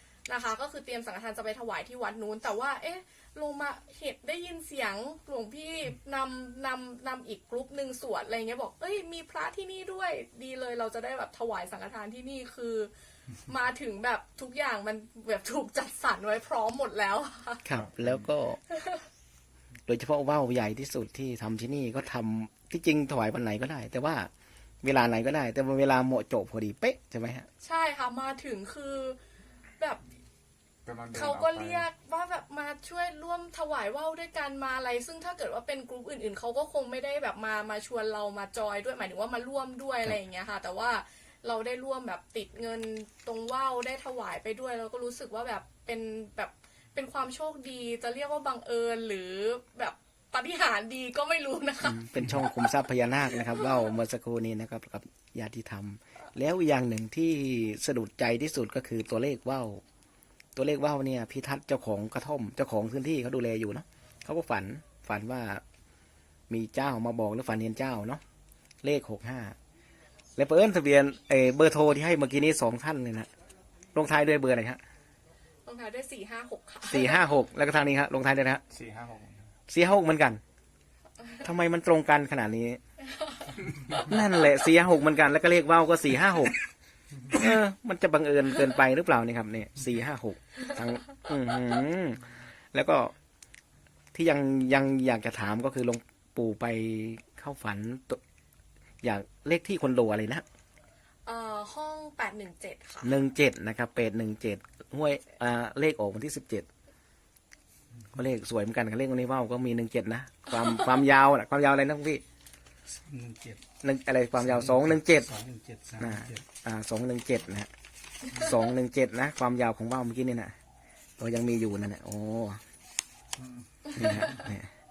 นะคะ ก็คือเตรียมสังฆทานจะไปถวายที่วัดนู้น แต่ว่า เอ๊ะลงมาเห็นได้ยินเสียงหลวงพี่นำนำนำอีกกรุ๊ปหนึ่งสวดอะไรเงี้ยบอก เอ้ยมีพระที่นี่ด้วยดีเลยเราจะได้แบบถวายสังฆทานที่นี่คือ มาถึงแบบทุกอย่างมันแบบถูกจัดสรรไว้พร้อมหมดแล้วค่ะครับแล้วก็ โดยเฉพาะว่าวใหญ่ที่สุดที่ทำที่นี่ก็ทำที่จริงถวายวันไหนก็ได้ แต่ว่าเวลาไหนก็ได้ แต่ว่าเวลาเหมาะเจบพอดีเป๊ะใช่ไหมฮะ ใช่ค่ะมาถึงคือแบบ กำลังดินเขาก็ออไป เรียกว่าแบบมาช่วยร่วมถวายว่าวด้วยกันมาอะไร ซึ่งถ้าเกิดว่าเป็นกลุ่มอื่น ๆ เขาก็คงไม่ได้แบบมามาชวนเรามาจอยด้วยหมายถึงว่ามาร่วมด้วยอะไรอย่างเงี้ยค่ะ แต่ว่าเราได้ร่วมแบบติดเงินตรงว่าวได้ถวายไปด้วยเราก็รู้สึกว่าแบบเป็นแบบเป็นความโชคดีจะเรียกว่าบังเอิญหรือแบบปาฏิหารย์ดีก็ไม่รู้นะคะ เป็นช่องคุมทรัพย์พญานาคนะครับว่าวเมื่อสักครู่นี้นะครับกับญาติธรรม แล้วอีกอย่างหนึ่งที่สะดุดใจที่สุดก็คือตัวเลขว่าว ตัวเลขว่าวเนี่ยพิทัศน์เจ้าของกระท่อมเจ้าของพื้นที่เขาดูแลอยู่เนาะเขาก็ฝันฝันว่ามีเจ้ามาบอกหรือฝันเห็นเจ้าเนาะเลขหกห้าแล้วเปิดทะเบียนเออเบอร์โทรที่ให้เมื่อกี้นี้สองท่านเลยนะลงท้ายด้วยเบอร์อะไรฮะลงท้ายด้วยสี่ห้าหกค่ะสี่ห้าหกแล้วก็ทางนี้ฮะลงท้ายด้วยนะฮะสี่ห้าหกสี่ห้าหกเหมือนกันทำไมมันตรงกันขนาดนี้ นั่นแหละสี่ห้าหกเหมือนกันแล้วก็เลขว่าวก็สี่ห้าหก เออ มันจะบังเอิญเกินไปหรือเปล่านี่ครับเนี่ยสี่ห้าหกทั้งอือหือแล้วก็ที่ยังยังอยากจะถามก็คือหลวงปู่ไปเข้าฝันตัวอยากเลขที่คอนโดอะไรนะเอ่อห้องแปดหนึ่งเจ็ดค่ะ หนึ่งเจ็ดนะครับเป็ดหนึ่งเจ็ดห้วยอ่าเลขออกวันที่สิบเจ็ดก็เลขสวยเหมือนกันกับเลขวันนี้ว่าวก็มีหนึ่งเจ็ดนะความความยาวนะความยาวอะไรนะพี่ หนึ่งเจ็ดหนึ่งอะไรความยาวสองหนึ่งเจ็ดสองหนึ่งเจ็ดสามอ่าเจ็ดอ่าสองหนึ่งเจ็ดนะฮะสองหนึ่งเจ็ดนะ ความยาวของว่าวเมื่อกี้นี่นะเรายังมีอยู่นั่นแหละโอ้นี่ฮะเนี่ย